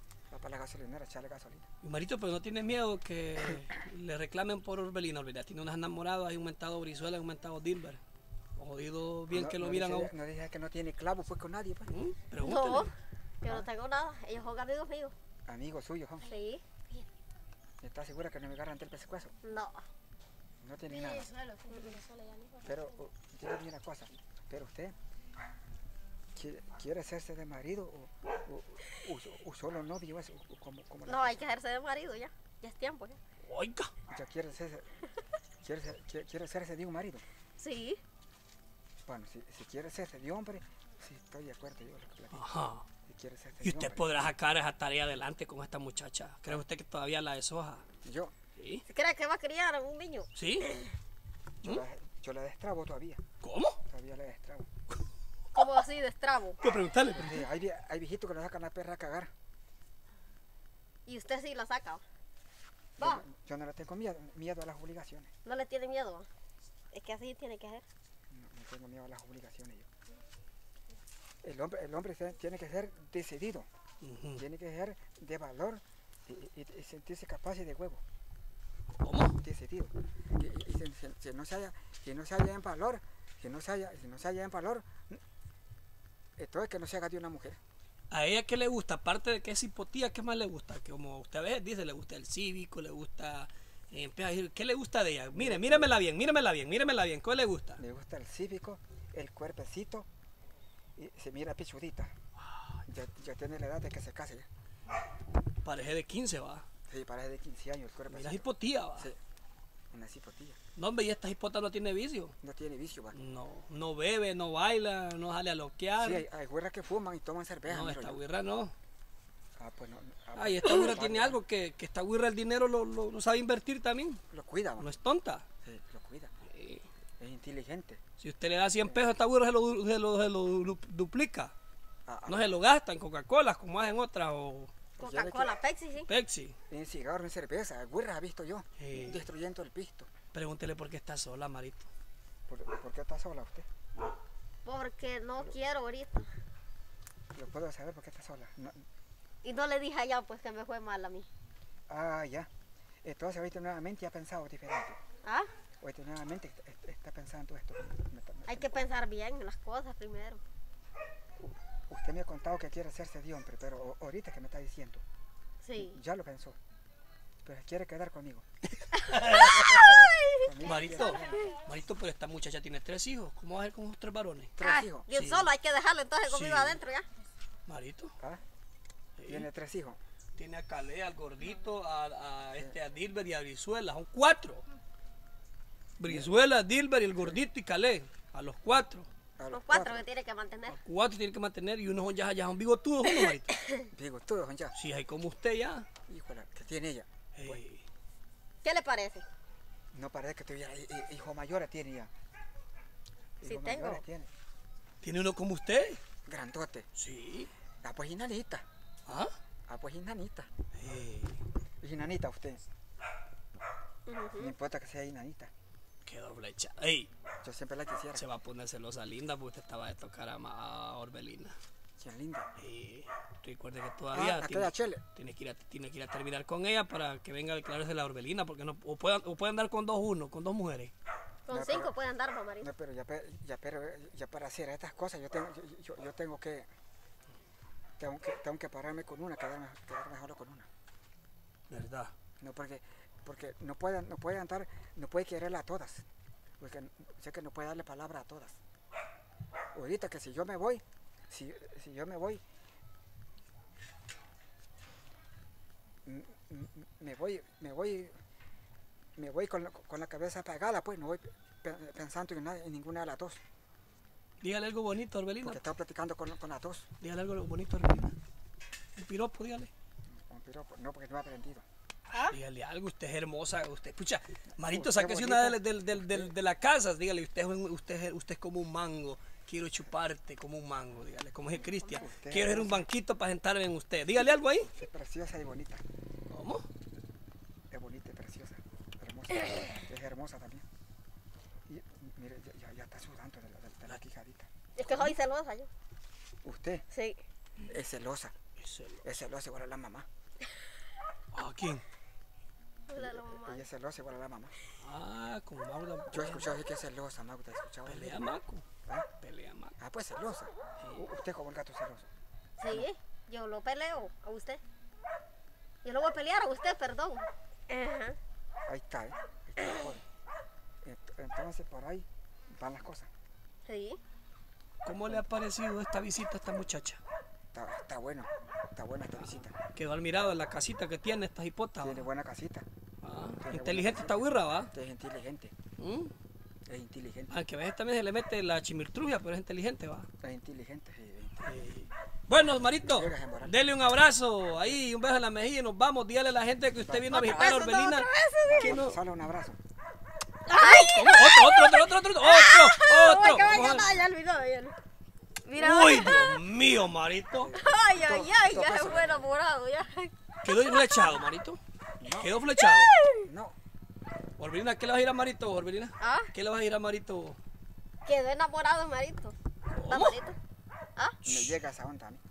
Va para la gasolinera, echarle gasolina. Mi marito, pero no tiene miedo que le reclamen por Orbelina. Orbelina tiene unas enamoradas, hay un mentado Brizuela, hay un mentado Dilber. Jodido bien no, que lo no miran a vos. No dije que no tiene clavo, pues con nadie, pues. ¿Mm? No, yo no tengo nada. Ellos son amigos míos. Amigo suyo, ¿no? Sí. ¿Estás segura que no me agarran del pescuezo? No. No tiene nada. Pero, uh, dígame una cosa. Pero usted, ¿quiere, hacerse de marido o, o- o- o solo novio? Eso, o como, como la No, cosa? hay que hacerse de marido ya. Ya es tiempo ya. Oiga. Ya quiere hacerse, quiere, ser- quiere, quiere hacerse de un marido. Sí. Bueno, si, si quiere hacerse de hombre, sí estoy de acuerdo yo. Lo que platico. Ajá. Si quiere hacerse Y de usted hombre. podrá sacar esa tarea adelante con esta muchacha. ¿Cree usted que todavía la deshoja? Yo, ¿Sí? ¿Cree que va a criar a un niño? ¿Sí? yo, la, yo la destrabo todavía. ¿Cómo? Todavía la destrabo. ¿Cómo así de estrabo? ¿Qué preguntarle? Sí, hay, vie- hay viejitos que nos sacan la perra a cagar. Y usted sí la saca. Yo, Va. yo no le tengo miedo, miedo a las obligaciones. No le tiene miedo. Es que así tiene que ser. No, no tengo miedo a las obligaciones yo. El hombre, el hombre se- tiene que ser decidido, tiene que ser de valor y, y- y sentirse capaz y de huevo, ¿Cómo? decidido. Y, y- y si, si- si no se halla, si no se halla en valor, si no se halla, si no se halla en valor, esto es que no se haga de una mujer. ¿A ella qué le gusta? Aparte de que es hipotía, ¿qué más le gusta? Que como usted ve, dice, le gusta el cívico, le gusta... eh, empieza a decir, ¿qué le gusta de ella? Mire, míremela bien, míremela bien, míremela bien. ¿Qué le gusta? Le gusta el cívico, el cuerpecito y se mira pichudita. Ya, ya tiene la edad de que se case ya. Parece de 15, va. Sí, parece de 15 años el Mira, cuerpecito. es hipotía, va. Sí, una cipotilla. No, hombre, y esta hipota no tiene vicio. No tiene vicio, va. No, no bebe, no baila, no sale a loquear. Sí, hay, hay que fuman y toman cerveza. no, esta yo. güirra no. Ah, pues no. ah, Ay, esta güirra tiene algo que, que esta güirra el dinero lo, lo- lo sabe invertir también. Lo cuida, va. No es tonta. Sí, lo cuida. Sí. Es inteligente. Si usted le da 100 pesos, esta güirra se lo, se lo- se lo du- duplica. Ah, ah, No se lo gasta en Coca-Cola como hacen otras o pues Coca-Cola, Pepsi, sí. Pepsi. que En cigarro, en cerveza. Güeras ha visto yo. Sí. Destruyendo el pisto. Pregúntele por qué está sola, Marito. ¿Por, por qué está sola usted? Porque no quiero ahorita. Lo puedo saber por qué está sola. No- Y no le dije allá, pues que me fue mal a mí. ah, ya. Entonces ahorita nuevamente ha pensado diferente. ¿Ah? Ahorita nuevamente est- est- está pensando esto. Me me Hay que pensar bien en las cosas primero. Usted me ha contado que quiere hacerse de hombre, pero ahorita que me está diciendo, Sí. ya lo pensó. Pero quiere quedar conmigo. Conmigo Marito, Marito, pero esta muchacha tiene tres hijos. ¿Cómo va a ser con los tres varones? Tres Ay, hijos. bien Sí. solo, hay que dejarlo entonces conmigo Sí. adentro ya. Marito. ¿Ah? sí. Tiene tres hijos. Tiene a Calé, al gordito, a, a este, a Dilber y a Brizuela. Son cuatro. Brizuela, Dilber y el gordito y Calé. A los cuatro. A Los cuatro que tiene que mantener. Cuatro tiene que mantener y unos son ya, ya son bigotudos, ¿no, Marito? Digo, tú, don ya. Sí, hay como usted ya. Híjole, ¿qué tiene ella? ¿Qué le parece? No parece que tuviera hi- hi- hijo mayor tiene ya. Sí Hijo tengo. tiene. ¿Tiene uno como usted? Grandote. Sí. Ah, pues inanita. ¿Ah? Ah, pues inanita. Ey, Inanita usted. No importa que sea quedó flecha. Ey, Yo siempre la quisiera. se va a poner celosa linda porque usted estaba de tocar a, a Orbelina. Qué linda. Y recuerde que Ah, todavía aquella tiene, chele. tiene que ir a, tiene que ir a terminar con ella para que venga a declararse la Orbelina porque no o pueden, o pueden andar con dos uno, con dos mujeres. Con No, cinco pero- pueden dar, pa' Marito. No, pero ya, ya, pero ya para hacer estas cosas yo tengo, yo, yo- yo tengo que, tengo que, tengo que pararme con una, quedarme, quedarme solo con una. ¿Verdad? No, porque, porque no puede, no puede andar, no puede quererla a todas. Porque sé que no puede darle palabra a todas. Ahorita que si yo me voy, si, si yo me voy, me voy, me voy, me voy con, la- con la cabeza apagada, pues no voy pe- pensando en, nada- en ninguna de las dos. Dígale algo bonito, Orbelina. Porque estaba platicando con, con las dos. Dígale algo bonito, Orbelina. Un piropo, dígale. Un piropo, no, porque no ha aprendido. Dígale algo, usted es hermosa, usted, escucha, Marito, sáquese una de, del- del- de las casas, dígale, usted, es un- usted, es- usted es como un mango, quiero chuparte como un mango, dígale, como es Cristian, quiero ser un banquito para sentarme en usted, dígale algo ahí. Es preciosa y bonita. ¿Cómo? Es bonita y preciosa. Hermosa. Es hermosa también. Y mire, ya, ya- ya está sudando de la, de- de la quijadita. Es que soy celosa yo. Usted Sí. es celosa. Es el- Es celosa igual a la mamá. ¿A quién? Ella es celosa igual a la mamá. Ah, como Magda. Yo he escuchado que es celosa, Magda. He escuchado. Pelea Maco. ¿Ah? Pelea Maco. Ah, pues celosa. Usted como el gato celoso. Sí, yo lo peleo a usted. Yo lo voy a pelear a usted, perdón. Ajá. Ahí está, ¿eh? Ahí está, Entonces por ahí van las cosas. Sí. ¿Cómo le ha parecido esta visita a esta muchacha? Está, está bueno. Está buena esta visita. Quedó al mirado en la casita que tiene esta hipota. Tiene buena casita. Ah, inteligente casita. esta guirra, ¿va? Es inteligente. ¿Mm? Es inteligente. Aunque a veces también se le mete la chimirtruvia, pero es inteligente, ¿va? Es inteligente. sí. Bueno, Marito, dele un abrazo ahí, un beso en la mejilla y nos vamos. Dígale a la gente que usted vino a visitar a Orbelina. que no- Solo un abrazo. ¿Cómo? Otro, otro, otro, otro, otro, otro, Ay, otro. Mira, Uy, Dios mío, Marito. ay, ay, ay, ya se fue enamorado, ya. Quedó flechado, Marito. Quedó flechado. No. Orbelina, ¿qué le vas a ir a Marito, Orbelina? ¿Ah? ¿Qué le vas a ir a Marito? Quedó enamorado, Marito. ¿Va, ¿Cómo? Marito? ¿Ah? Me llega esa onda a mí.